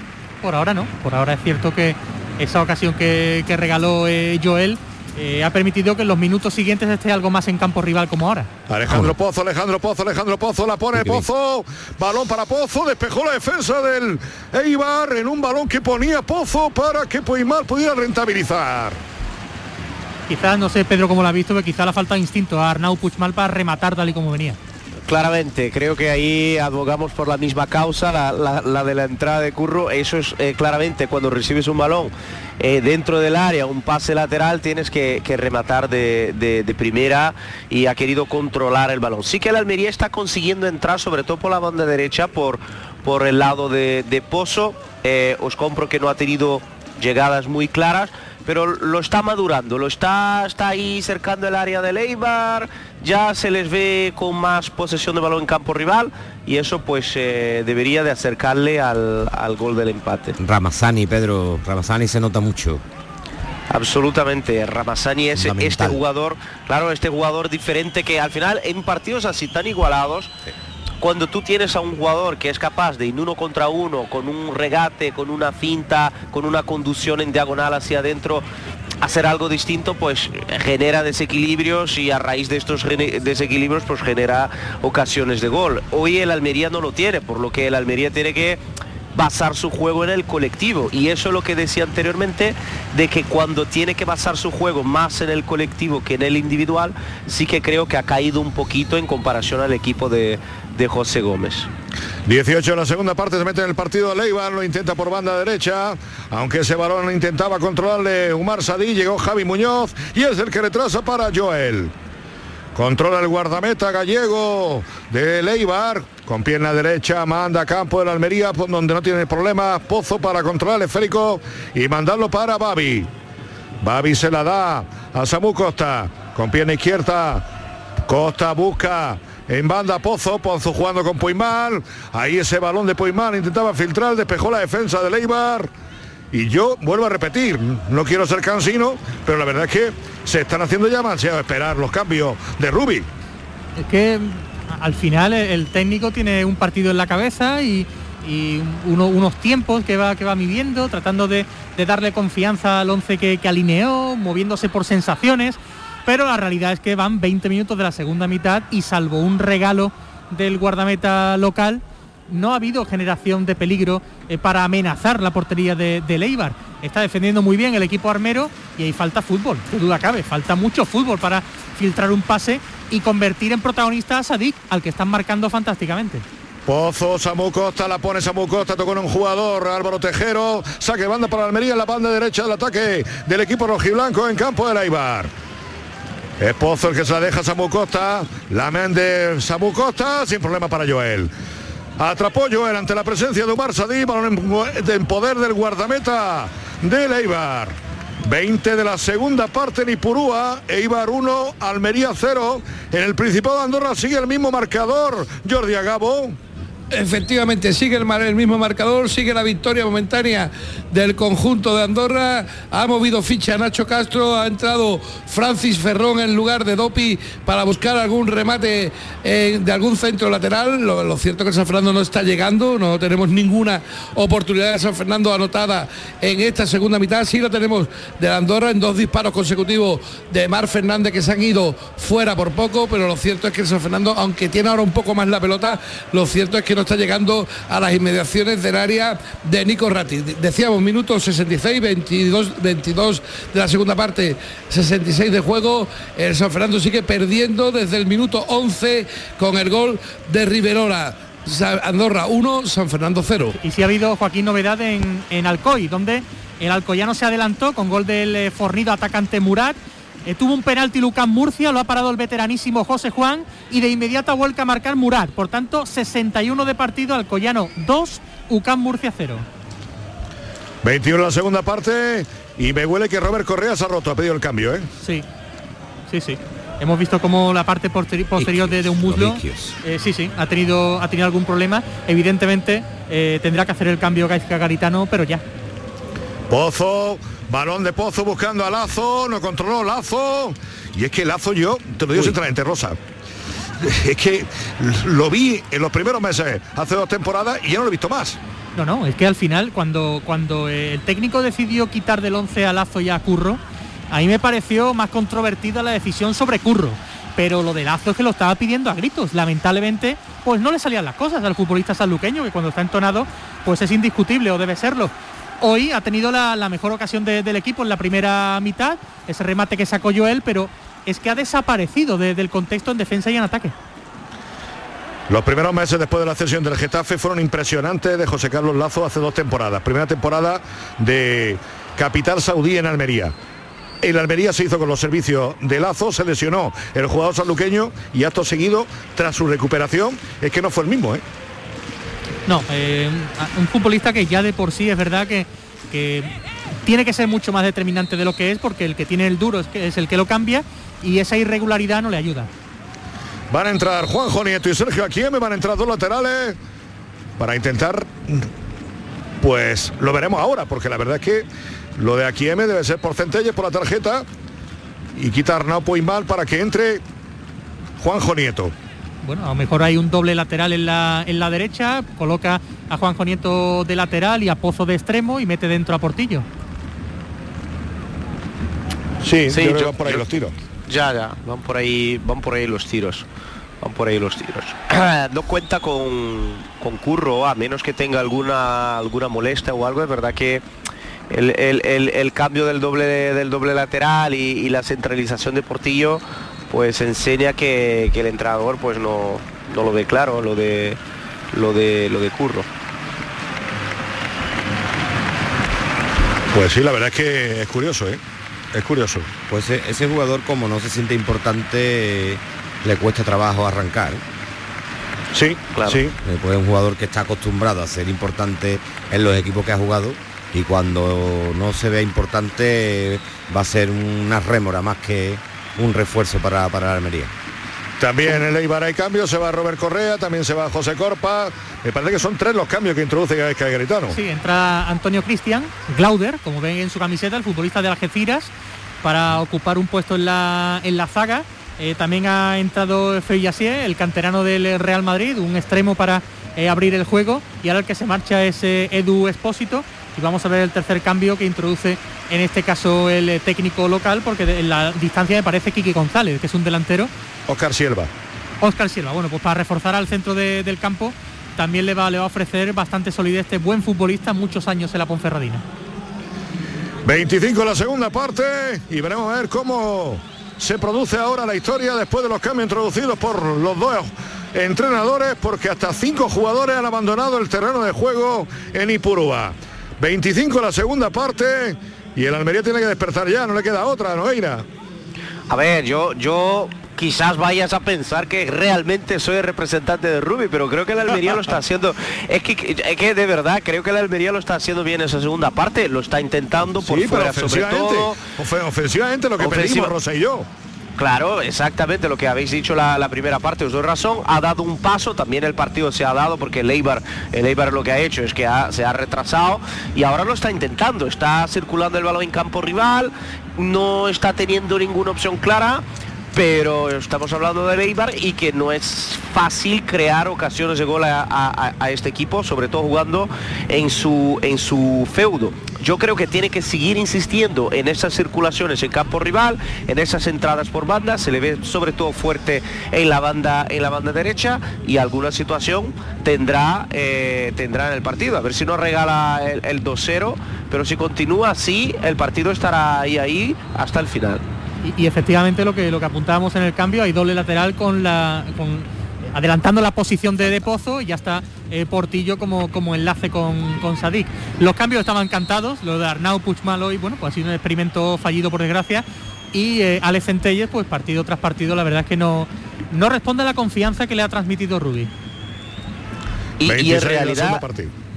Por ahora no, por ahora es cierto que esa ocasión que, que regaló eh, Joel eh, ha permitido que en los minutos siguientes esté algo más en campo rival como ahora. Alejandro Pozo, Alejandro Pozo, Alejandro Pozo, la pone. Pozo, balón para Pozo, despejó la defensa del Eibar en un balón que ponía Pozo para que Poimar pudiera rentabilizar. Quizás, no sé Pedro cómo lo ha visto, pero quizás le ha faltado instinto a Arnau Puigmal para rematar tal y como venía. Claramente, creo que ahí abogamos por la misma causa, la, de la entrada de Curro. Eso es eh, claramente cuando recibes un balón eh, dentro del área, un pase lateral, tienes que, rematar de, primera y ha querido controlar el balón. Sí que el Almería está consiguiendo entrar, sobre todo por la banda derecha, por, por el lado de, Pozo. Eh, os compro que no ha tenido llegadas muy claras, pero lo está madurando, lo está, está ahí cercando el área de Eibar, ya se les ve con más posesión de balón en campo rival y eso pues eh, debería de acercarle al, al gol del empate. Ramazani, Pedro, Ramazani se nota mucho. Absolutamente, Ramazani es este jugador, claro, este jugador diferente que al final en partidos así tan igualados, cuando tú tienes a un jugador que es capaz de en uno contra uno, con un regate, con una finta, con una conducción en diagonal hacia adentro, hacer algo distinto, pues genera desequilibrios y a raíz de estos desequilibrios pues genera ocasiones de gol. Hoy el Almería no lo tiene, por lo que el Almería tiene que basar su juego en el colectivo y eso es lo que decía anteriormente de que cuando tiene que basar su juego más en el colectivo que en el individual sí que creo que ha caído un poquito en comparación al equipo de, de José Gómez 18 en la segunda parte se mete en el partido de Leibar, lo intenta por banda derecha, aunque ese balón intentaba controlarle Umar Sadí, llegó Javi Muñoz y es el que retrasa para Joel. Controla el guardameta gallego de Leibar, con pierna derecha, manda a campo de la Almería, donde no tiene problemas, Pozo para controlar el esférico y mandarlo para Babi. Babi se la da a Samu Costa, con pierna izquierda, Costa busca en banda Pozo, Pozo jugando con Poimán. Ahí ese balón de Poimán intentaba filtrar, despejó la defensa de Leibar. Y yo vuelvo a repetir, no quiero ser cansino, pero la verdad es que se están haciendo ya demasiado esperar los cambios de Rubi. Es que al final el, técnico tiene un partido en la cabeza y, y uno- unos tiempos que va, midiendo, tratando de, darle confianza al 11 que, alineó, moviéndose por sensaciones, pero la realidad es que van 20 minutos de la segunda mitad y salvo un regalo del guardameta local, no ha habido generación de peligro eh, para amenazar la portería de, Leibar. Está defendiendo muy bien el equipo armero y ahí falta fútbol, qué duda cabe, falta mucho fútbol para filtrar un pase y convertir en protagonista a Sadik, al que están marcando fantásticamente. Pozo, Samu Costa, la pone Samu Costa, tocó en un jugador, Álvaro Tejero, saque banda para Almería en la banda derecha del ataque del equipo rojiblanco en campo de Aibar. Es Pozo el que se la deja Samu Costa, la mende Samu Costa, sin problema para Joel. Atrapó Joel ante la presencia de Omar Sadí, balón en, en poder del guardameta del Eibar. 20 de la segunda parte en Ipurúa, Eibar 1, Almería 0. En el Principado de Andorra sigue el mismo marcador, Jordi Agabo. Efectivamente, sigue el, mismo marcador, sigue la victoria momentánea del conjunto de Andorra. Ha movido ficha Nacho Castro, ha entrado Francis Ferrón en lugar de Dopi para buscar algún remate eh, de algún centro lateral. Lo, lo cierto es que San Fernando no está llegando, no tenemos ninguna oportunidad de San Fernando anotada en esta segunda mitad. Sí la tenemos de Andorra en dos disparos consecutivos de Mar Fernández que se han ido fuera por poco, pero lo cierto es que San Fernando, aunque tiene ahora un poco más la pelota, lo cierto es que no está llegando a las inmediaciones del área de Nico Ratti. Decíamos minutos 66, 22, 22 de la segunda parte, 66 de juego. El San Fernando sigue perdiendo desde el minuto 11 con el gol de Riverora. Sa- Andorra 1, San Fernando 0. Y sí ha habido, Joaquín, novedad en, en Alcoy, donde el alcoyano se adelantó con gol del eh, fornido atacante Murat. Eh, tuvo un penalti Lucas Murcia, lo ha parado el veteranísimo José Juan y de inmediato vuelca a marcar Murat. Por tanto, 61 de partido, Alcoyano 2, UCAM Murcia 0. 21 en la segunda parte y me huele que Robert Correa se ha roto, ha pedido el cambio, ¿eh? Sí, sí, sí. Hemos visto como la parte posterior de, de un muslo, eh, sí, sí, ha tenido, ha tenido algún problema. Evidentemente eh, tendrá que hacer el cambio Gaizka Garitano, pero ya. Pozo, balón de Pozo buscando a Lazo, no controló Lazo. Y es que Lazo yo, te lo digo sinceramente, Rosa. Es que lo vi en los primeros meses, hace dos temporadas, y ya no lo he visto más. No, no, es que al final cuando, cuando eh, el técnico decidió quitar del 11 a Lazo y a Curro, a mí me pareció más controvertida la decisión sobre Curro. Pero lo de Lazo es que lo estaba pidiendo a gritos. Lamentablemente, pues no le salían las cosas al futbolista sanluqueño, que cuando está entonado, pues es indiscutible o debe serlo. Hoy ha tenido la, mejor ocasión de- del equipo en la primera mitad, ese remate que sacó Joel, pero es que ha desaparecido de- del contexto en defensa y en ataque. Los primeros meses después de la cesión del Getafe fueron impresionantes de José Carlos Lazo hace dos temporadas. Primera temporada de capital saudí en Almería. El Almería se hizo con los servicios de Lazo, se lesionó el jugador sanluqueño y acto seguido, tras su recuperación, es que no fue el mismo, ¿eh? No, eh, un futbolista que ya de por sí es verdad que, que tiene que ser mucho más determinante de lo que es porque el que tiene el duro es, el que lo cambia y esa irregularidad no le ayuda. Van a entrar Juanjo Nieto y Sergio me van a entrar dos laterales para intentar, pues lo veremos ahora, porque la verdad es que lo de Aquieme debe ser por centelles por la tarjeta y quita Arnau mal para que entre Juanjo Nieto. Bueno, a lo mejor hay un doble lateral en la, en la derecha, coloca a Juanjo Nieto de lateral y a Pozo de extremo y mete dentro a Portillo. Sí, sí van por ahí los tiros. Ya, ya, van por ahí, van por ahí los tiros. Van por ahí los tiros. no cuenta con, con Curro, a menos que tenga alguna alguna molestia o algo, es verdad que el, cambio del doble del doble lateral y, la centralización de Portillo pues enseña que, el entrenador pues no, no, lo ve claro lo de lo de lo de Curro. Pues sí, la verdad es que es curioso, ¿eh? Es curioso. Pues e, ese jugador como no se siente importante le cuesta trabajo arrancar. Sí, claro. Sí. Pues es un jugador que está acostumbrado a ser importante en los equipos que ha jugado y cuando no se vea importante va a ser una rémora más que un refuerzo para, para la Almería. También en el Eibar hay cambios, se va Robert Correa, también se va José Corpa. Me parece que son tres los cambios que introduce cada vez que hay gritano. Sí, entra Antonio Cristian, Glauder, como ven en su camiseta, el futbolista de Algeciras, para ocupar un puesto en la, en la zaga. Eh, también ha entrado Feuillassier, el canterano del Real Madrid, un extremo para eh, abrir el juego. Y ahora el que se marcha es eh, Edu Espósito y vamos a ver el tercer cambio que introduce en este caso el eh, técnico local porque en la distancia me parece Kiki González que es un delantero. Oscar Silva. Oscar Silva bueno pues para reforzar al centro del campo también le va, le va a ofrecer bastante solidez este buen futbolista muchos años en la Ponferradina. 25 la segunda parte y veremos a ver cómo se produce ahora la historia después de los cambios introducidos por los dos entrenadores porque hasta cinco jugadores han abandonado el terreno de juego en Ipurúa. 25 la segunda parte y el Almería tiene que despertar ya, no le queda otra, ¿no, Eira? A ver, yo, yo quizás vayas a pensar que realmente soy el representante de Rubi, pero creo que el Almería lo está haciendo. Es que, es que de verdad creo que el Almería lo está haciendo bien esa segunda parte, lo está intentando por fuera, sobre todo. Ofensivamente lo que pedimos Rosa y yo. Claro, exactamente lo que habéis dicho la, primera parte, os doy razón, ha dado un paso, también el partido se ha dado porque el Eibar, lo que ha hecho es que se ha retrasado y ahora lo está intentando, está circulando el balón en campo rival, no está teniendo ninguna opción clara pero estamos hablando de Eibar y que no es fácil crear ocasiones de gol a, este equipo, sobre todo jugando en su, en su feudo. Yo creo que tiene que seguir insistiendo en esas circulaciones en campo rival, en esas entradas por banda, se le ve sobre todo fuerte en la banda, en la banda derecha y alguna situación tendrá, eh, tendrá en el partido. A ver si nos regala el, el 2-0, pero si continúa así, el partido estará ahí, ahí hasta el final y, efectivamente lo que lo que apuntábamos en el cambio hay doble lateral con la adelantando la posición de, de Pozo y ya está eh, Portillo como, como enlace con, con Sadik. Los cambios estaban cantados, lo de Arnau Puchmal hoy, bueno, pues ha sido un experimento fallido por desgracia. Y eh, Alex Centelles, pues partido tras partido, la verdad es que no, no responde a la confianza que le ha transmitido Rubi. Y, y en realidad,